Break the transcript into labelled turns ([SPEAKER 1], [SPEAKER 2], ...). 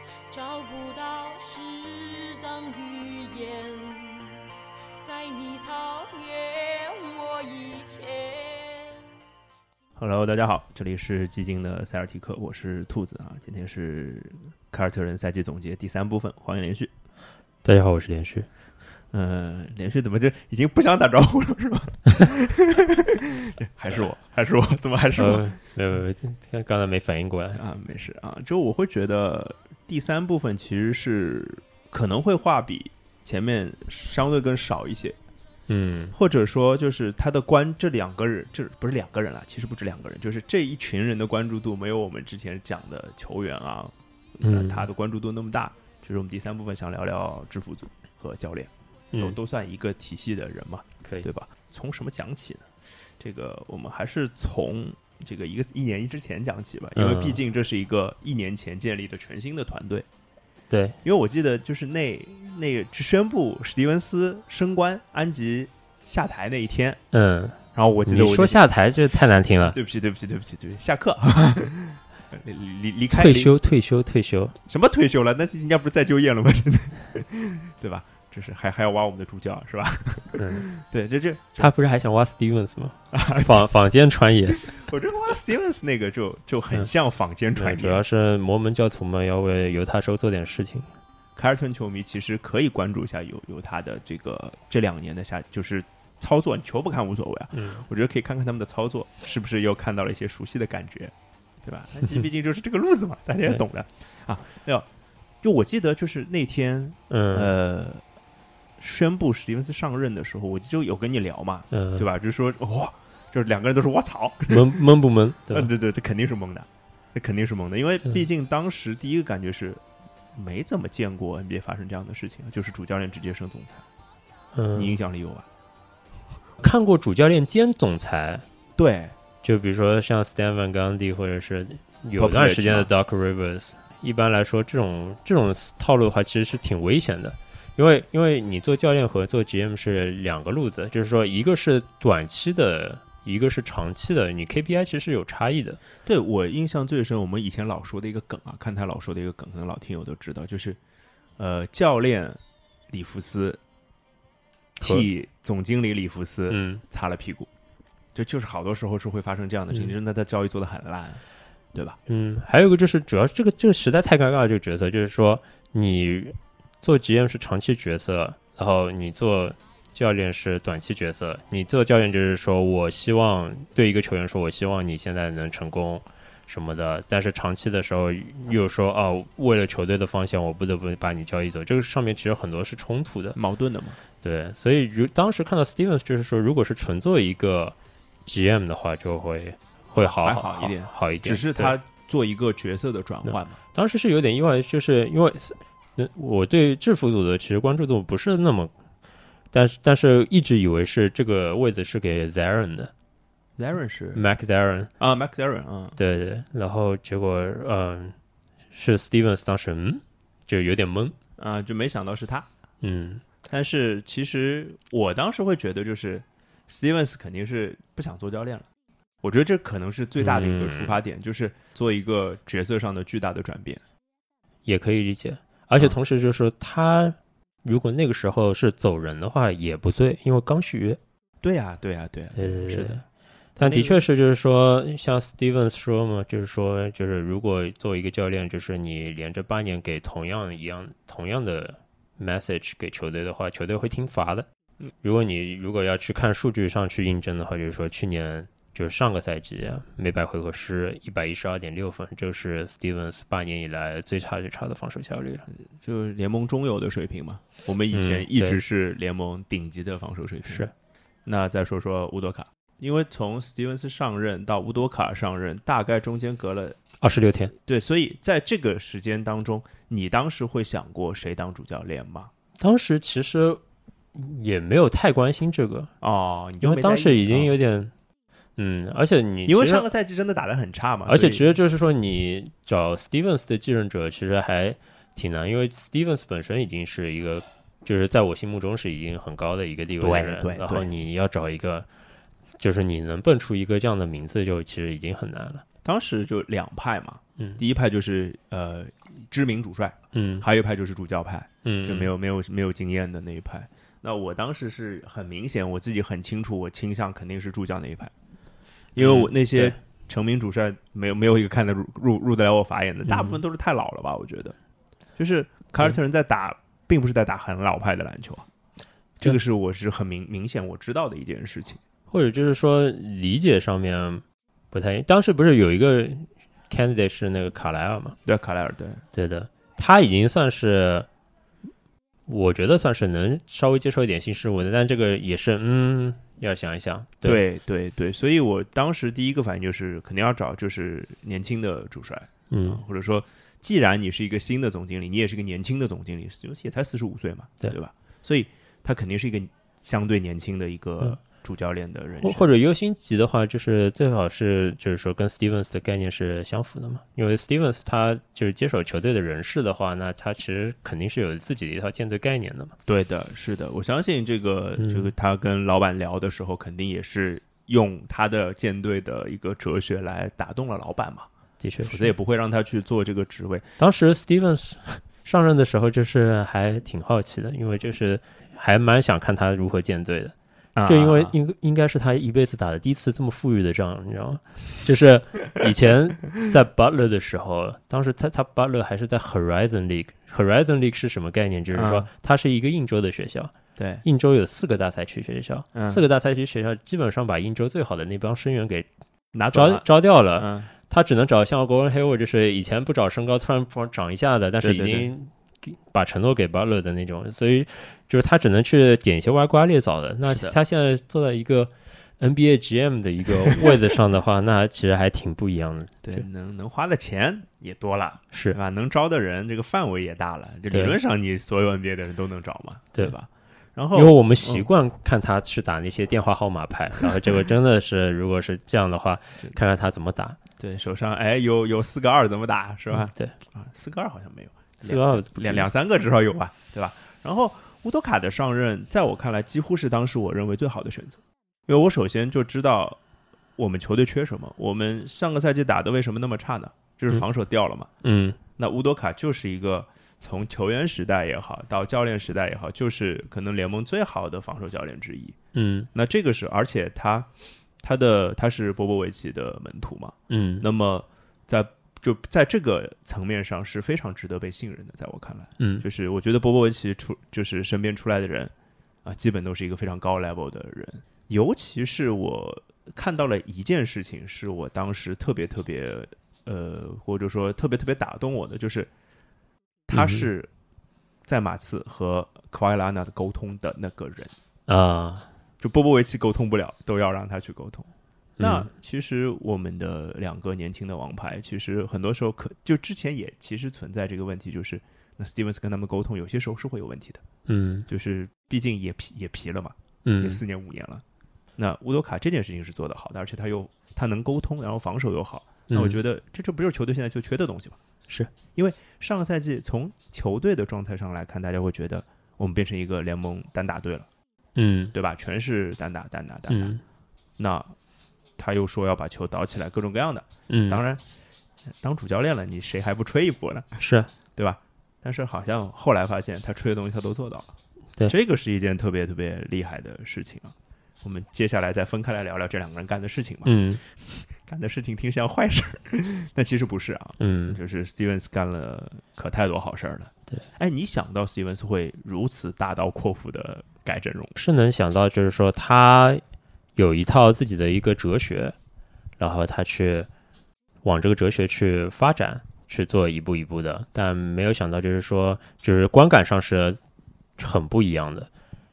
[SPEAKER 1] 找不到适当语言，在你讨厌我以前。
[SPEAKER 2] Hello，大家好，这里是寂静的塞尔提克，我是兔子啊。今天是凯尔特人赛季总结第三部分，欢迎连续。
[SPEAKER 3] 大家好，我是连续。
[SPEAKER 2] 嗯，连续怎么就已经不想打招呼了是吧？ 还是我，还是我，怎么还是我、
[SPEAKER 3] 呃，没有没有，没有刚才没反应过来。
[SPEAKER 2] 啊？没事啊，就我会觉得第三部分其实是可能会话比前面相对更少一些，
[SPEAKER 3] 嗯
[SPEAKER 2] 或者说就是他的关这两个人，这不是两个人啦，其实不止两个人，就是这一群人的关注度没有我们之前讲的球员啊，
[SPEAKER 3] 嗯
[SPEAKER 2] 他的关注度那么大。就是我们第三部分想聊聊制服组和教练，都
[SPEAKER 3] 嗯，
[SPEAKER 2] 都算一个体系的人嘛，
[SPEAKER 3] 可以
[SPEAKER 2] 对。吧？从什么讲起呢？这个我们还是从这个一个一年之前讲起吧，因为
[SPEAKER 3] 嗯
[SPEAKER 2] 毕竟这是一个一年前建立的全新的团队。
[SPEAKER 3] 对，
[SPEAKER 2] 因为我记得就是那那去宣布史蒂文斯升官、安吉下台那一天，
[SPEAKER 3] 嗯，
[SPEAKER 2] 然后我记
[SPEAKER 3] 你
[SPEAKER 2] 得我
[SPEAKER 3] 说
[SPEAKER 2] 就
[SPEAKER 3] 下台这太难听了。
[SPEAKER 2] 对不起，对不起，对不起，对不起，下 课，离离离开
[SPEAKER 3] 退休，退休，退休。
[SPEAKER 2] 离什么退休了？那人家不是再就业了吗？ 现在对吧？这是还还要挖我们的助教是吧？
[SPEAKER 3] 嗯，
[SPEAKER 2] 对，这这
[SPEAKER 3] 他不是还想挖 Stevens 吗？坊坊间传言，
[SPEAKER 2] 我这挖 Stevens 那个就就很
[SPEAKER 3] 嗯
[SPEAKER 2] 像坊间传
[SPEAKER 3] 嗯主
[SPEAKER 2] 言。
[SPEAKER 3] 要是摩门教徒们要为犹他州做点事情。
[SPEAKER 2] 凯尔特人球迷其实可以关注一下有有他的这个这两年的下就是操作，你球不看无所谓啊，
[SPEAKER 3] 嗯，
[SPEAKER 2] 我觉得可以看看他们的操作，是不是又看到了一些熟悉的感觉，对吧？那毕竟就是这个路子嘛，大家也懂的啊。没有，就我记得就是那天
[SPEAKER 3] 嗯
[SPEAKER 2] 呃宣布史蒂文斯上任的时候，我就有跟你聊嘛，
[SPEAKER 3] 嗯，
[SPEAKER 2] 对
[SPEAKER 3] 吧？
[SPEAKER 2] 吧？就是说哇，就是两个人都是我操，
[SPEAKER 3] 闷闷不闷？对
[SPEAKER 2] 嗯，
[SPEAKER 3] 吧？
[SPEAKER 2] 对对，这肯定是懵的，这肯定是懵的，因为
[SPEAKER 3] 嗯
[SPEAKER 2] 毕竟当时第一个感觉是。没怎么见过 NBA 发生这样的事情，就是主教练直接升总裁，你
[SPEAKER 3] 嗯，
[SPEAKER 2] 影响力有吧？
[SPEAKER 3] 看过主教练兼总裁，
[SPEAKER 2] 对，
[SPEAKER 3] 就比如说像 Stan Van Gundy 或者是有
[SPEAKER 2] Popovich
[SPEAKER 3] 段时间的 Doc Rivers，一般来说这种这种套路的话其实是挺危险的，因为因为你做教练和做 GM 是两个路子，就是说一个是短期的，一个是长期的，你 KPI 其实是有差异的。
[SPEAKER 2] 对我印象最深，我们以前老说的一个梗啊，看台老说的一个梗，可能老听友都知道，就是呃，教练里弗斯
[SPEAKER 3] 和
[SPEAKER 2] 替总经理里弗斯
[SPEAKER 3] 嗯，
[SPEAKER 2] 擦了屁股，就就是好多时候是会发生这样的事情，
[SPEAKER 3] 嗯
[SPEAKER 2] 就是那他交易做的很烂，对吧？
[SPEAKER 3] 嗯，还有一个就是，主要这个这个实在太尴尬了，这个角色就是说，你做 GM 是长期角色，然后你做教练是短期角色。你做教练就是说我希望对一个球员说，我希望你现在能成功什么的，但是长期的时候又说啊，为了球队的方向，我不得不把你交易走。这个上面其实很多是冲突的。
[SPEAKER 2] 矛盾的嘛，
[SPEAKER 3] 对，所以如当时看到 Stevens，就是说，如果是纯做一个 GM 的话，就会会好
[SPEAKER 2] 还好
[SPEAKER 3] 好
[SPEAKER 2] 一点
[SPEAKER 3] 好一点。
[SPEAKER 2] 只是
[SPEAKER 3] 对
[SPEAKER 2] 他做一个角色的转换嘛。
[SPEAKER 3] 当时是有点意外，就是因为呃我对制服组的其实关注度不是那么，但是但是一直以为是这个位置是给 Zarin 的
[SPEAKER 2] Zarin 是
[SPEAKER 3] ，Mac Zarin，
[SPEAKER 2] 啊，Max Zarin 啊，
[SPEAKER 3] 对对对，然后结果嗯、是 Stevens 当时嗯就有点懵，
[SPEAKER 2] 啊，就没想到是他。
[SPEAKER 3] 嗯
[SPEAKER 2] 但是其实我当时会觉得，就是 Stevens 肯定是不想做教练了。我觉得这可能是最大的
[SPEAKER 3] 嗯
[SPEAKER 2] 一个出发点，就是做一个角色上的巨大的转变。
[SPEAKER 3] 也可以理解，而且
[SPEAKER 2] 嗯
[SPEAKER 3] 同时就是说他如果那个时候是走人的话也不对，因为刚续约，
[SPEAKER 2] 对呀、对呀、对呀、
[SPEAKER 3] 对对对
[SPEAKER 2] 是的。
[SPEAKER 3] 但
[SPEAKER 2] 那个
[SPEAKER 3] 的确是，就是说，像 Stevens 说嘛，就是说，就是如果作为一个教练，就是你连着八年给同样一样同样的 message 给球队的话，球队会听罚的
[SPEAKER 2] 嗯。
[SPEAKER 3] 如果你如果要去看数据上去印证的话，就是说去年就是上个赛季啊，每百回合是一百一十二点六分，这是 Stevens 八年以来最差最差的防守效率
[SPEAKER 2] 嗯
[SPEAKER 3] 了。
[SPEAKER 2] 就是联盟中游的水平嘛。我们以前
[SPEAKER 3] 嗯
[SPEAKER 2] 一直
[SPEAKER 3] 对
[SPEAKER 2] 是联盟顶级的防守水平。
[SPEAKER 3] 是，
[SPEAKER 2] 那再说说乌多卡，因为从 Stevens 上任到乌多卡上任，大概中间隔了
[SPEAKER 3] 二十六天，
[SPEAKER 2] 对，所以在这个时间当中，你当时会想过谁当主教练吗？
[SPEAKER 3] 当时其实也没有太关心这个，
[SPEAKER 2] 哦，你就
[SPEAKER 3] 因为
[SPEAKER 2] 没
[SPEAKER 3] 当
[SPEAKER 2] 在
[SPEAKER 3] 时
[SPEAKER 2] 意
[SPEAKER 3] 已经
[SPEAKER 2] 哦
[SPEAKER 3] 有点，嗯，而且你
[SPEAKER 2] 因为
[SPEAKER 3] 其实
[SPEAKER 2] 上个赛季真的打得很差嘛，
[SPEAKER 3] 而且
[SPEAKER 2] 所以
[SPEAKER 3] 其实就是说，你找 Stevens 的继任者其实还挺难，因为 Stevens 本身已经是一个，就是在我心目中是已经很高的一个地位的
[SPEAKER 2] 对
[SPEAKER 3] 人，
[SPEAKER 2] 对
[SPEAKER 3] 然后
[SPEAKER 2] 对
[SPEAKER 3] 你要找一个就是你能蹦出一个这样的名字，就其实已经很难了。
[SPEAKER 2] 当时就两派嘛，
[SPEAKER 3] 嗯
[SPEAKER 2] 第一派就是呃知名主帅，
[SPEAKER 3] 嗯
[SPEAKER 2] 还有一派就是主教派，
[SPEAKER 3] 嗯，
[SPEAKER 2] 就没有没有没有经验的那一派。那我当时是很明显，我自己很清楚，我倾向肯定是助教那一派，因为我那
[SPEAKER 3] 嗯
[SPEAKER 2] 些
[SPEAKER 3] 对
[SPEAKER 2] 成名主帅没有没有一个看得入入入得了我法眼的，
[SPEAKER 3] 嗯
[SPEAKER 2] 大部分都是太老了吧？我觉得，就是凯尔特人在打，并不是在打很老派的篮球啊，这个是我是很明明显我知道的一件事情。
[SPEAKER 3] 或者就是说理解上面不太。当时不是有一个 candidate 是那个卡莱尔嘛？
[SPEAKER 2] 对，卡莱尔，对，
[SPEAKER 3] 对的，他已经算是，我觉得算是能稍微接受一点新事物的，但这个也是嗯，要想一想。对，
[SPEAKER 2] 对对对，所以我当时第一个反应就是肯定要找就是年轻的主帅，
[SPEAKER 3] 嗯，
[SPEAKER 2] 或者说，既然你是一个新的总经理，你也是个年轻的总经理，也才四十五岁嘛，
[SPEAKER 3] 对
[SPEAKER 2] 吧？所以他肯定是一个相对年轻的一个
[SPEAKER 3] 嗯
[SPEAKER 2] 主教练的人
[SPEAKER 3] 或
[SPEAKER 2] 选，
[SPEAKER 3] 或者优星级的话，就是最好是就是说跟 Stevens 的概念是相符的嘛，因为 Stevens 他就是接手球队的人事的话，那他其实肯定是有自己的一套舰队概念的嘛。
[SPEAKER 2] 对的，是的，我相信这个
[SPEAKER 3] 嗯
[SPEAKER 2] 这个他跟老板聊的时候，肯定也是用他的舰队的一个哲学来打动了老板嘛，
[SPEAKER 3] 的确
[SPEAKER 2] 否则也
[SPEAKER 3] 是，
[SPEAKER 2] 不会让他去做这个职位。
[SPEAKER 3] 当时 Stevens 上任的时候，就是还挺好奇的，因为就是还蛮想看他如何建队的。就因为
[SPEAKER 2] 啊
[SPEAKER 3] 应应该是他一辈子打的第一次这么富裕的仗，你知道吗？ 就是以前在 Butler 的时候，当时他他 Butler 还是在 Horizon League。Horizon League 是什么概念？就是说
[SPEAKER 2] 嗯
[SPEAKER 3] 它是一个印州的学校，
[SPEAKER 2] 对
[SPEAKER 3] 印州有四个大赛区学校，
[SPEAKER 2] 嗯
[SPEAKER 3] 四个大赛区学校基本上把印州最好的那帮生源给
[SPEAKER 2] 拿走
[SPEAKER 3] 招
[SPEAKER 2] 了，
[SPEAKER 3] 招掉了，
[SPEAKER 2] 嗯，
[SPEAKER 3] 他只能找像 Gordon Hayward，就是以前不找身高，突然长一下的，但是
[SPEAKER 2] 对
[SPEAKER 3] 已
[SPEAKER 2] 对对
[SPEAKER 3] 经给把承诺给 Butler 的那种，所以就是他只能去捡一些歪瓜裂枣的。那
[SPEAKER 2] 是的
[SPEAKER 3] 他现在坐在一个 NBA GM 的一个位子上的话，那其实还挺不一样 的。
[SPEAKER 2] 对，
[SPEAKER 3] 对
[SPEAKER 2] 能能花的钱也多了。对
[SPEAKER 3] 是
[SPEAKER 2] 吧？能招的人这个范围也大了，这理
[SPEAKER 3] 对
[SPEAKER 2] 论上你所有 NBA 的人都能招嘛，
[SPEAKER 3] 对
[SPEAKER 2] 吧？然
[SPEAKER 3] 因为
[SPEAKER 2] 后
[SPEAKER 3] 我们习惯看他去打那些电话号码牌，
[SPEAKER 2] 嗯
[SPEAKER 3] 然后结果真的是，如果是这样的话
[SPEAKER 2] 对，
[SPEAKER 3] 看看他怎么打，
[SPEAKER 2] 对手上哎有有四个二怎么打是吧
[SPEAKER 3] 嗯？？对，
[SPEAKER 2] 啊，四个二好像没有，
[SPEAKER 3] 四个二
[SPEAKER 2] 两两三个至少有吧，对吧？然后乌多卡的上任，在我看来几乎是当时我认为最好的选择，因为我首先就知道我们球队缺什么，我们上个赛季打的为什么那么差呢？就是
[SPEAKER 3] 嗯
[SPEAKER 2] 防守掉了嘛。
[SPEAKER 3] 嗯
[SPEAKER 2] 那乌多卡就是一个从球员时代也好，到教练时代也好，就是可能联盟最好的防守教练之一。
[SPEAKER 3] 嗯
[SPEAKER 2] 那这个是，而且他他的他是波波维奇的门徒嘛，
[SPEAKER 3] 嗯
[SPEAKER 2] 那么在就在这个层面上是非常值得被信任的，在我看来，
[SPEAKER 3] 嗯
[SPEAKER 2] 就是我觉得波波维奇出就是身边出来的人啊，基本都是一个非常高 level 的人，尤其是我看到了一件事情，是我当时特别特别呃，或者说特别特别打动我的，就是他
[SPEAKER 3] 嗯哼
[SPEAKER 2] 是在马刺和科埃拉纳的沟通的那个人。
[SPEAKER 3] 啊，
[SPEAKER 2] 就波波维奇沟通不了，都要让他去沟通。那
[SPEAKER 3] 嗯
[SPEAKER 2] 其实我们的两个年轻的王牌，其实很多时候可就之前也其实存在这个问题，就是那 Stevens 跟他们沟通，有些时候是会有问题的，
[SPEAKER 3] 嗯
[SPEAKER 2] 就是毕竟也皮也皮了嘛，也
[SPEAKER 3] 嗯
[SPEAKER 2] 四年五年了。那乌多卡这件事情是做得好的，而且他又他能沟通，然后防守又好，那我
[SPEAKER 3] 嗯
[SPEAKER 2] 觉得这这不就是球队现在就缺的东西吗？
[SPEAKER 3] 是
[SPEAKER 2] 因为上个赛季从球队的状态上来看，大家会觉得我们变成一个联盟单打队了，
[SPEAKER 3] 嗯
[SPEAKER 2] 对吧？全是单打单打单打。
[SPEAKER 3] 嗯
[SPEAKER 2] 那他又说要把球倒起来，各种各样的。
[SPEAKER 3] 嗯，
[SPEAKER 2] 当然，当主教练了，你谁还不吹一波呢？
[SPEAKER 3] 是啊
[SPEAKER 2] 对吧？但是好像后来发现，他吹的东西他都做到了。
[SPEAKER 3] 对
[SPEAKER 2] 这个是一件特别特别厉害的事情啊。我们接下来再分开来聊聊这两个人干的事情吧。
[SPEAKER 3] 嗯
[SPEAKER 2] 干的事情听像坏事儿， 但其实不是啊。
[SPEAKER 3] 嗯
[SPEAKER 2] 就是 Stevens 干了可太多好事儿了。
[SPEAKER 3] 对，
[SPEAKER 2] 哎，你想到 Stevens 会如此大刀阔斧的改阵容？
[SPEAKER 3] 是能想到，就是说他有一套自己的一个哲学，然后他去往这个哲学去发展，去做一步一步的，但没有想到就是说，就是观感上是很不一样的。